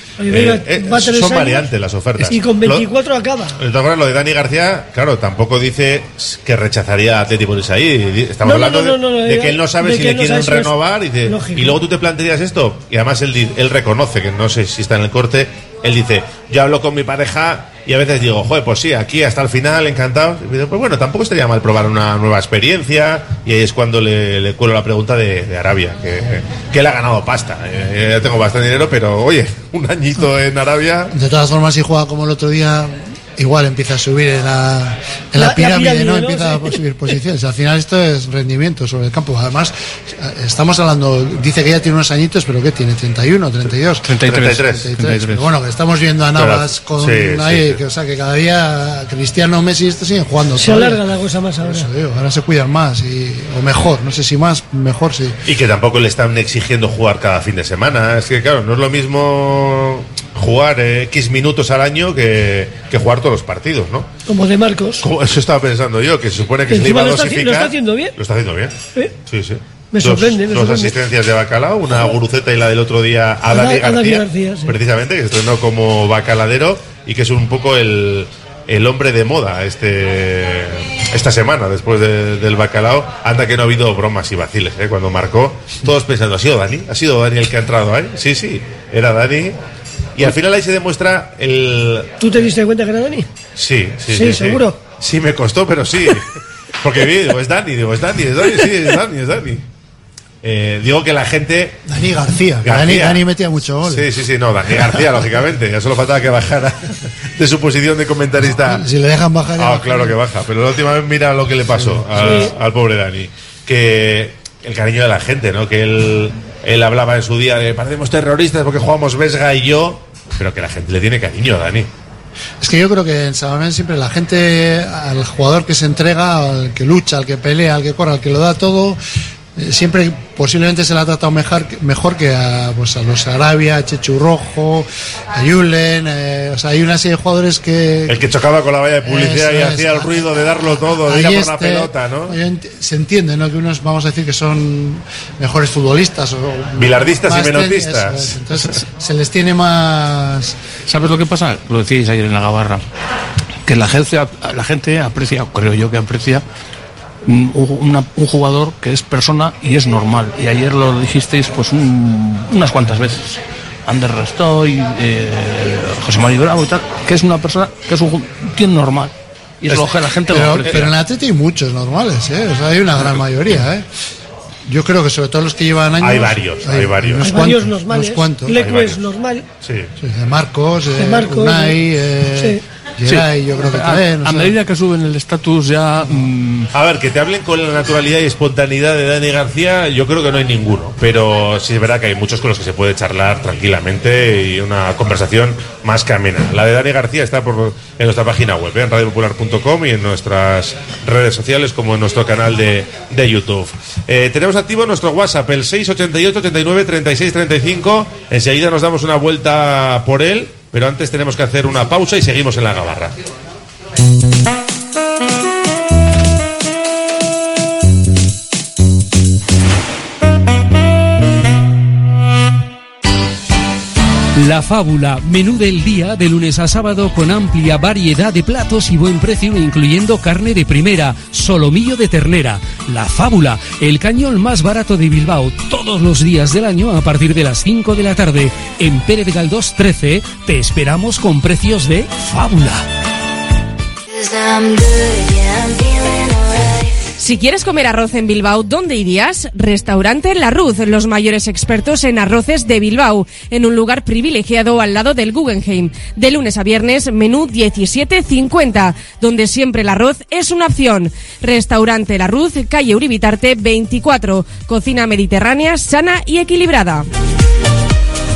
Oye, eh, eh, va a tener son años variantes las ofertas. Y con Lo- 24 acaba. De todas formas, lo de Dani García, claro, tampoco dice que rechazaría a Atleti por irse ahí. Estamos No, hablando no, no, no, de, de que él no sabe de si le quieren renovar y, dice- y luego tú te plantearías esto. Y además él reconoce, que no sé si está en el corte, él dice, yo hablo con mi pareja y a veces digo, joder, pues sí, aquí hasta el final, encantado. Y dice, pues bueno, tampoco estaría mal probar una nueva experiencia. Y ahí es cuando le, cuelo la pregunta de, Arabia, que, que él ha ganado pasta. Eh, ya tengo bastante dinero, pero oye, un añito en Arabia... De todas formas, si juega como el otro día, igual empieza a subir en la, en la, La- la pirámide, pirámide, ¿no? ¿no? Empieza Sí. a subir posiciones. Al final esto es rendimiento sobre el campo. Además, estamos hablando, dice que ya tiene unos añitos, pero ¿qué tiene? ¿31, 32? 33. 33. Pero bueno, que estamos viendo a Navas Pero- con sí, ahí, sí, sí. que, o sea, que cada día Cristiano, Messi, esto siguen jugando. Se todavía. alarga la cosa más ahora. Eso digo, ahora se cuidan más y, o mejor, no sé si más, mejor sí. Y que tampoco le están exigiendo jugar cada fin de semana. Es que, claro, no es lo mismo jugar eh, X minutos al año que, que jugar todos los partidos, ¿no? Como de Marcos. Como- Eso estaba pensando yo, que se supone que se iba a dosificar. lo está haciendo bien. Lo está haciendo bien. ¿Eh? Sí, sí. Me Dos- sorprende, me Dos sorprende. asistencias de Bacalao, una guruceta y la del otro día a Dani García, García, sí. precisamente, que se estrenó como bacaladero y que es un poco el, el hombre de moda este esta semana después de- del bacalao. Anda que no ha habido bromas y vaciles, ¿eh? cuando marcó, todos pensando, ¿ha sido Dani? ¿Ha sido Dani el que ha entrado ahí? Sí, sí, era Dani. Y al final ahí se demuestra el, ¿Tú te diste cuenta que era Dani? Sí, sí, Sí, sí. seguro. Sí, me costó, pero sí. Porque vi, digo, es Dani, digo, es Dani, es Dani, sí, es Dani, es Dani. Eh, digo que la gente. Dani García, que Dani, Dani metía mucho gol. Sí, sí, sí, no, Dani García, lógicamente. Ya solo faltaba que bajara de su posición de comentarista. Si le dejan bajar. Ah, claro que baja. Pero la última vez mira lo que le pasó al pobre Dani. Que el cariño de la gente, ¿no? Que él, él hablaba en su día de parecemos terroristas porque jugamos Vesga y yo. Pero que la gente le tiene cariño a Dani. Es que yo creo que en Sabamén siempre la gente, al jugador que se entrega, al que lucha, al que pelea, al que corre, al que lo da todo, eh, siempre posiblemente se le ha tratado mejor, mejor que a, pues, a los Arabia, a Chechu Rojo, a Julen. eh, o sea, hay una serie de jugadores que. El que chocaba con la valla de publicidad y es. hacía el ruido de darlo todo, de ir a por la este, pelota, ¿no? Se entiende, ¿no? Que unos vamos a decir que son mejores futbolistas o Bilardistas y menotistas. es. Entonces se les tiene más. ¿Sabes lo que pasa? Lo decíais ayer en la gabarra. Que la gente, la gente aprecia, o creo yo que aprecia, una- un jugador que es persona y es normal. Y ayer lo dijisteis pues un- unas cuantas veces. Ander Restoy, eh, José María Bravo y tal, que es una persona, que es un tío normal. Y es, lo que la gente lo pero, aprecia. pero en Atleti hay muchos normales, ¿eh? O sea, hay una gran mayoría, ¿eh? Yo creo que sobre todo los que llevan años. Hay varios, hay varios. unos Hay varios cuantos, normales. unos cuantos. Leco es normal. Sí. Sí, de Marcos, De eh, Marcos, Unai, eh, Geray, yo creo que a, también. medida que suben el estatus ya... mm, A ver, que te hablen con la naturalidad y espontaneidad de Dani García, yo creo que no hay ninguno. Pero sí es verdad que hay muchos con los que se puede charlar tranquilamente y una conversación más que amena. La de Dani García está por, en nuestra página web, ¿eh? en radiopopular.com y en nuestras redes sociales como en nuestro canal de, de YouTube. Eh, tenemos activo nuestro WhatsApp, el 688 89 36 35. Enseguida nos damos una vuelta por él, pero antes tenemos que hacer una pausa y seguimos en la gabarra. La Fábula, menú del día de lunes a sábado con amplia variedad de platos y buen precio incluyendo carne de primera, solomillo de ternera. La Fábula, el cañón más barato de Bilbao todos los días del año a partir de las 5 de la tarde. En Pérez Galdós 13 te esperamos con precios de Fábula. Si quieres comer arroz en Bilbao, ¿dónde irías? Restaurante La Ruz, los mayores expertos en arroces de Bilbao, en un lugar privilegiado al lado del Guggenheim. De lunes a viernes, menú 17.50, donde siempre el arroz es una opción. Restaurante La Ruz, calle Uribitarte 24, cocina mediterránea sana y equilibrada.